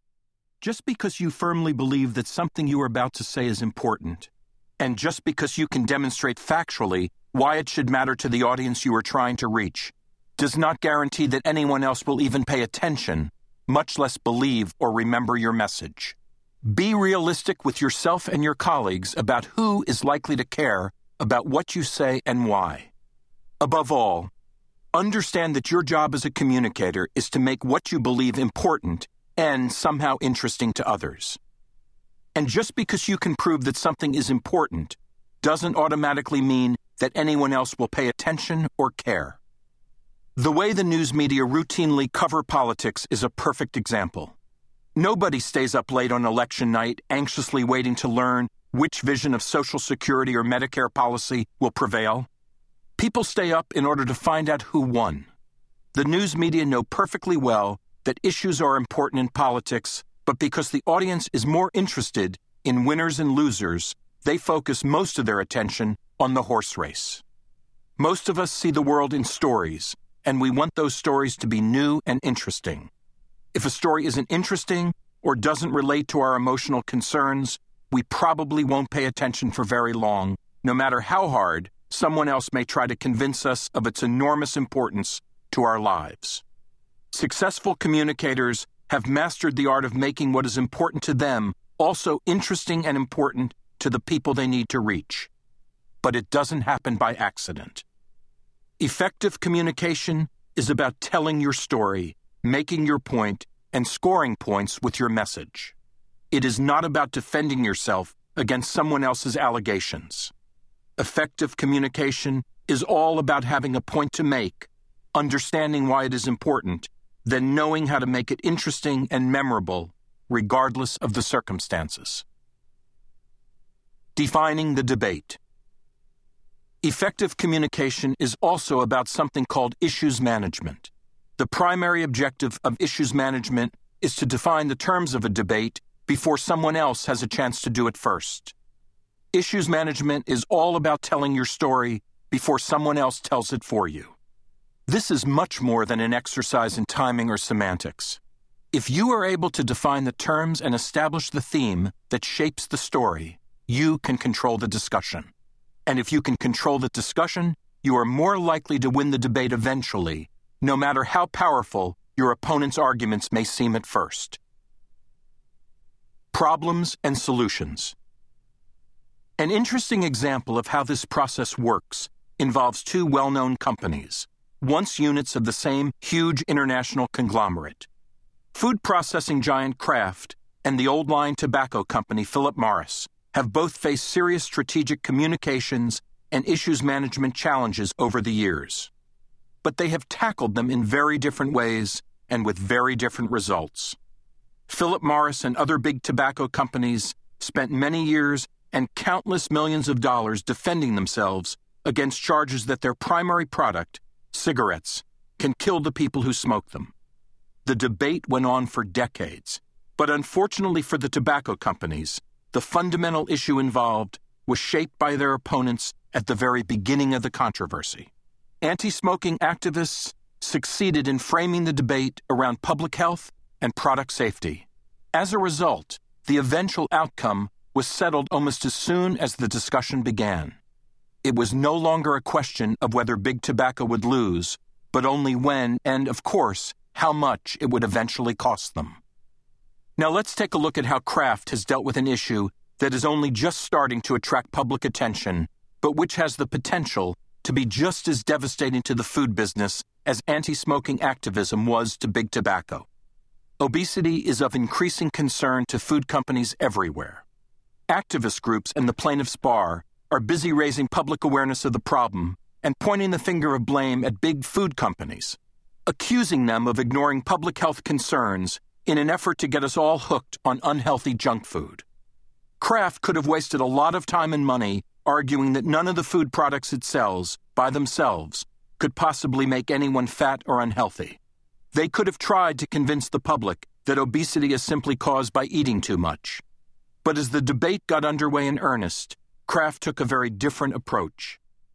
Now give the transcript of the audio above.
Just because you firmly believe that something you are about to say is important, and just because you can demonstrate factually why it should matter to the audience you are trying to reach, does not guarantee that anyone else will even pay attention, much less believe or remember your message. Be realistic with yourself and your colleagues about who is likely to care about what you say and why. Above all, understand that your job as a communicator is to make what you believe important and somehow interesting to others. And just because you can prove that something is important doesn't automatically mean that anyone else will pay attention or care. The way the news media routinely cover politics is a perfect example. Nobody stays up late on election night anxiously waiting to learn which vision of Social Security or Medicare policy will prevail. People stay up in order to find out who won. The news media know perfectly well that issues are important in politics, but because the audience is more interested in winners and losers, they focus most of their attention on the horse race. Most of us see the world in stories, and we want those stories to be new and interesting. If a story isn't interesting or doesn't relate to our emotional concerns, we probably won't pay attention for very long, no matter how hard someone else may try to convince us of its enormous importance to our lives. Successful communicators have mastered the art of making what is important to them also interesting and important to the people they need to reach. But it doesn't happen by accident. Effective communication is about telling your story making your point, and scoring points with your message. It is not about defending yourself against someone else's allegations. Effective communication is all about having a point to make, understanding why it is important, then knowing how to make it interesting and memorable, regardless of the circumstances. Defining the debate. Effective communication is also about something called issues management. The primary objective of issues management is to define the terms of a debate before someone else has a chance to do it first. Issues management is all about telling your story before someone else tells it for you. This is much more than an exercise in timing or semantics. If you are able to define the terms and establish the theme that shapes the story, you can control the discussion. And if you can control the discussion, you are more likely to win the debate eventually no matter how powerful your opponent's arguments may seem at first. Problems and solutions. An interesting example of how this process works involves two well known companies, once units of the same huge international conglomerate. Food processing giant Kraft and the old line tobacco company Philip Morris have both faced serious strategic communications and issues management challenges over the years but they have tackled them in very different ways and with very different results. Philip Morris and other big tobacco companies spent many years and countless millions of dollars defending themselves against charges that their primary product, cigarettes, can kill the people who smoke them. The debate went on for decades, but unfortunately for the tobacco companies, the fundamental issue involved was shaped by their opponents at the very beginning of the controversy anti smoking activists succeeded in framing the debate around public health and product safety. As a result, the eventual outcome was settled almost as soon as the discussion began. It was no longer a question of whether Big Tobacco would lose, but only when and, of course, how much it would eventually cost them. Now let's take a look at how Kraft has dealt with an issue that is only just starting to attract public attention, but which has the potential to be just as devastating to the food business as anti smoking activism was to big tobacco. Obesity is of increasing concern to food companies everywhere. Activist groups and the plaintiffs' bar are busy raising public awareness of the problem and pointing the finger of blame at big food companies, accusing them of ignoring public health concerns in an effort to get us all hooked on unhealthy junk food. Kraft could have wasted a lot of time and money arguing that none of the food products it sells, by themselves, could possibly make anyone fat or unhealthy. They could have tried to convince the public that obesity is simply caused by eating too much. But as the debate got underway in earnest, Kraft took a very different approach.